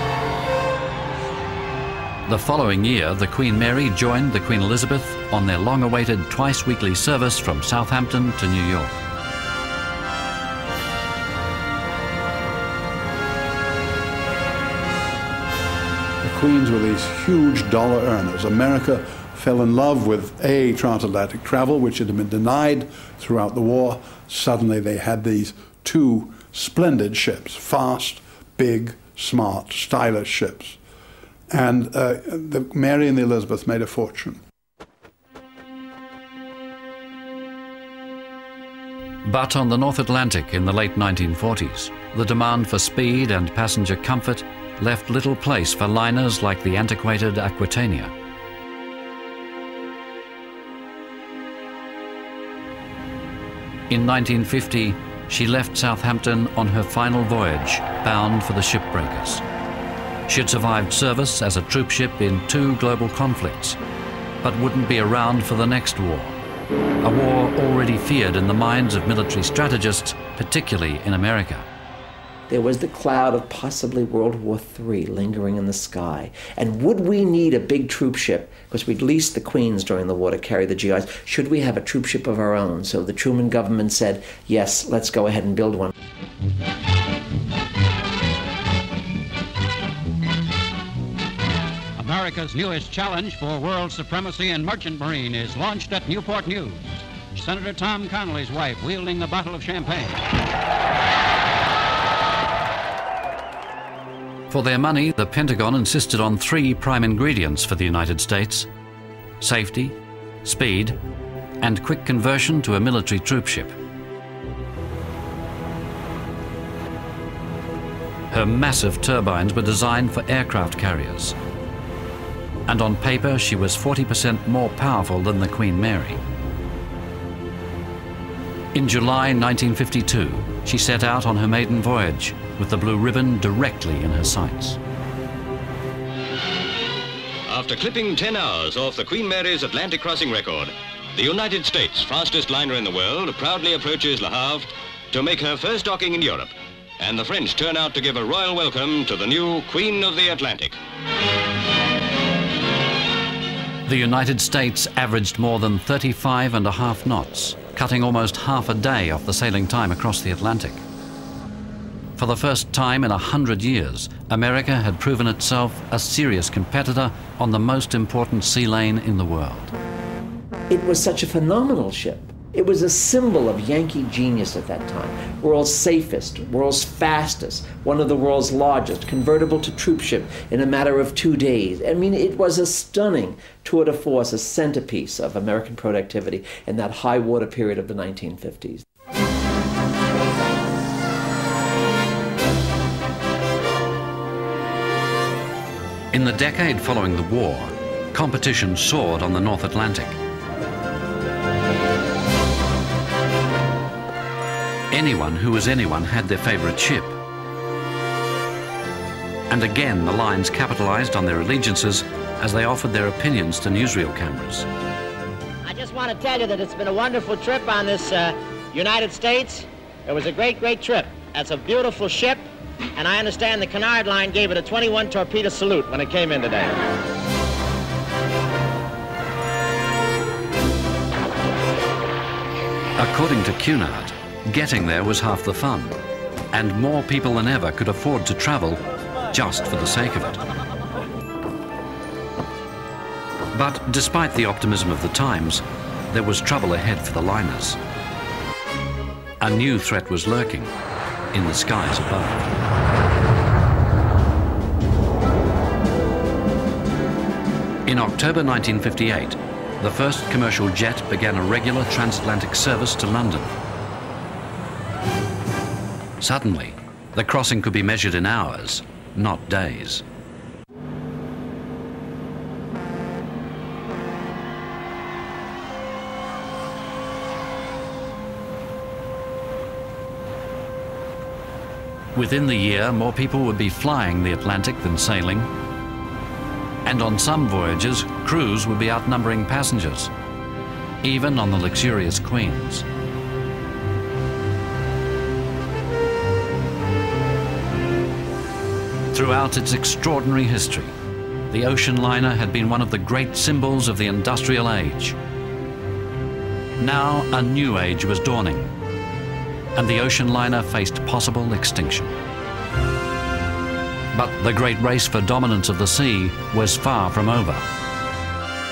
The following year, the Queen Mary joined the Queen Elizabeth on their long-awaited twice-weekly service from Southampton to New York. The Queens were these huge dollar earners. America fell in love with A, transatlantic travel, which had been denied throughout the war. Suddenly they had these two splendid ships, fast, big, smart, stylish ships. And uh, the Mary and the Elizabeth made a fortune. But on the North Atlantic in the late 1940s, the demand for speed and passenger comfort left little place for liners like the antiquated Aquitania. In 1950, she left Southampton on her final voyage, bound for the shipbreakers. She had survived service as a troop ship in two global conflicts, but wouldn't be around for the next war. A war already feared in the minds of military strategists, particularly in America there was the cloud of possibly World War III lingering in the sky. And would we need a big troop ship? Because we'd leased the Queens during the war to carry the GIs. Should we have a troop ship of our own? So the Truman government said, yes, let's go ahead and build one. America's newest challenge for world supremacy in merchant marine is launched at Newport News. Senator Tom Connally's wife wielding the bottle of champagne. For their money, the Pentagon insisted on three prime ingredients for the United States safety, speed, and quick conversion to a military troopship. Her massive turbines were designed for aircraft carriers. And on paper, she was 40% more powerful than the Queen Mary. In July 1952, she set out on her maiden voyage with the blue ribbon directly in her sights. After clipping 10 hours off the Queen Mary's Atlantic crossing record, the United States, fastest liner in the world, proudly approaches Le Havre to make her first docking in Europe. And the French turn out to give a royal welcome to the new Queen of the Atlantic. The United States averaged more than 35 and a half knots, cutting almost half a day off the sailing time across the Atlantic. For the first time in a hundred years, America had proven itself a serious competitor on the most important sea lane in the world. It was such a phenomenal ship. It was a symbol of Yankee genius at that time. World's safest, world's fastest, one of the world's largest, convertible to troopship in a matter of two days. I mean, it was a stunning tour de force, a centerpiece of American productivity in that high water period of the 1950s. In the decade following the war, competition soared on the North Atlantic. Anyone who was anyone had their favorite ship. And again, the lines capitalized on their allegiances as they offered their opinions to newsreel cameras. I just want to tell you that it's been a wonderful trip on this uh, United States. It was a great, great trip. That's a beautiful ship, and I understand the Cunard Line gave it a 21 torpedo salute when it came in today. According to Cunard, getting there was half the fun, and more people than ever could afford to travel just for the sake of it. But despite the optimism of the times, there was trouble ahead for the liners. A new threat was lurking in the skies above. In October 1958, the first commercial jet began a regular transatlantic service to London. Suddenly, the crossing could be measured in hours, not days. Within the year, more people would be flying the Atlantic than sailing. And on some voyages, crews would be outnumbering passengers, even on the luxurious Queens. Throughout its extraordinary history, the ocean liner had been one of the great symbols of the industrial age. Now a new age was dawning, and the ocean liner faced possible extinction. But the great race for dominance of the sea was far from over.